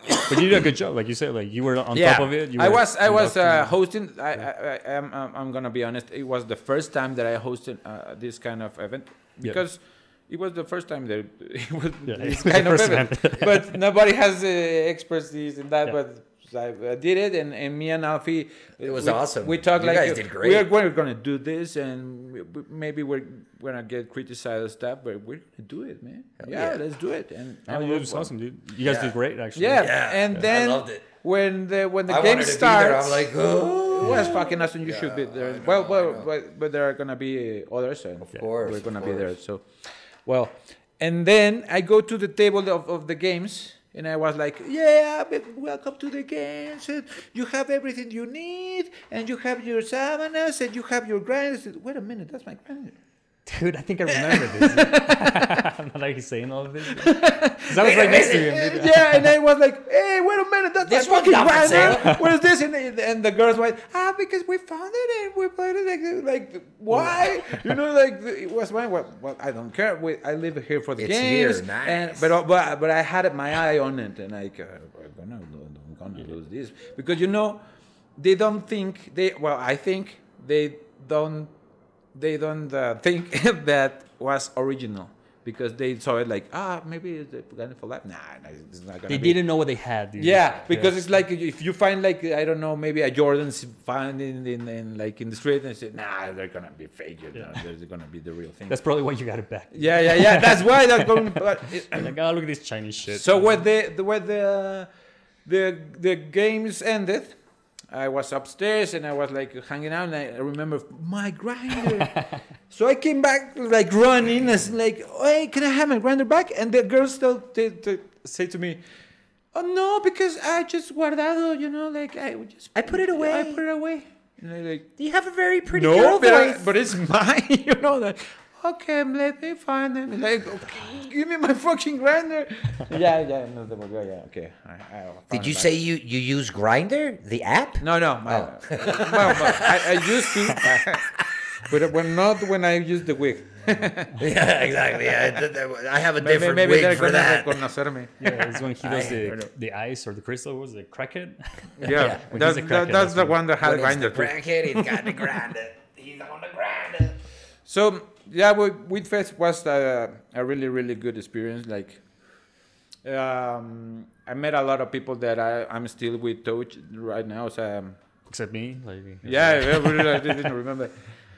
but you did a good job, like you said, like you were on yeah, top of it. You I were was, I was uh, conducting- hosting. I, I, I, I'm, I'm- I'm gonna be honest. It was the first time that I hosted uh, this kind of event Yeah. because it was the first time that it was Yeah, it this was the kind of first event. but nobody has uh, expertise in that. Yeah. But I, I did it, and, and me and Alfie, it was we, awesome. We talked You like guys uh, did We great. are, we're gonna do this, and we, we- maybe we're gonna get criticized and stuff, but we're gonna do it, man. Yeah, yeah. let's do it. And Oh, and it was well, awesome, dude. You guys Yeah. did great, actually. yeah, Yeah. and Yeah. I then loved it. when the when the I game wanted to be starts, there. I'm like, it oh. was fucking awesome. You should be Yeah, there. I know, well, I well, know. but, but there are gonna be uh, others, and Of course, we're gonna of be there. course. So, well, and then I go to the table of, of the games, and I was like, yeah, but welcome to the games. and You have everything you need, and you have your savanas, and you have your grinders. Wait a minute, that's my grinder. Dude, I think I remember this. I'm not like saying all of this. 'Cause I was Wait a right next to minute. him. dude. yeah, and I was like, hey, wait a minute, that's This my one's fucking not for grinder. What is this? And, and the girls went, ah, because we found it and we played it. Like, like why? you know, like it was mine. Well, well I don't care. We, I live here for the It's games. here, nice. And but uh, but but I had my eye on it, and like uh, I'm gonna I'm gonna lose this because you know they don't think they. Well, I think they don't they don't uh, think that was original. Because they saw it like, ah, maybe it's a Planet for life. Nah, nah, it's not gonna They be. didn't know what they had, dude. Yeah, because it's like if you find like I don't know maybe a Jordan's found in, in, in like in the street and say nah they're gonna be fake you know they're gonna be the real thing. That's probably why you got it back. yeah, yeah, yeah. That's why they're going. But Like, oh, look at this Chinese shit. so when the, the when the the the games ended, I was upstairs and I was like hanging out and I remember my grinder. so I came back like running and like, hey, can I have my grinder back? And the girls still they, they say to me. Oh no, because I just guardado, you know, like I just I put it away. I put it away. And I like You have a very pretty no, girl but, I- voice. but it's mine, you know. Like, okay, let me find it. Like, okay, give me my fucking grinder. yeah, yeah, no, the, yeah, okay. I, I found Did you it say Oh. you you use Grinder, the app? back. No, no, my, well, well, I, I used to, but when not when I use the wig. yeah, exactly. Yeah, th- th- I have a Maybe, different maybe they're wig for gonna that. reconocerme. yeah, it's when he does the, don't- the ice or the crystal, what was it, crackhead? Yeah, When that's, he's a crackhead, that, that's that's the when- one that had When a it's the grinder. too. bracket, he's got the grinder. He's on the grinder. So yeah, we Wheatfest was a, a really really good experience. Like, um, I met a lot of people that I I'm still with touch right now. So um, Except me. Like, yeah, yeah, we really- I didn't remember.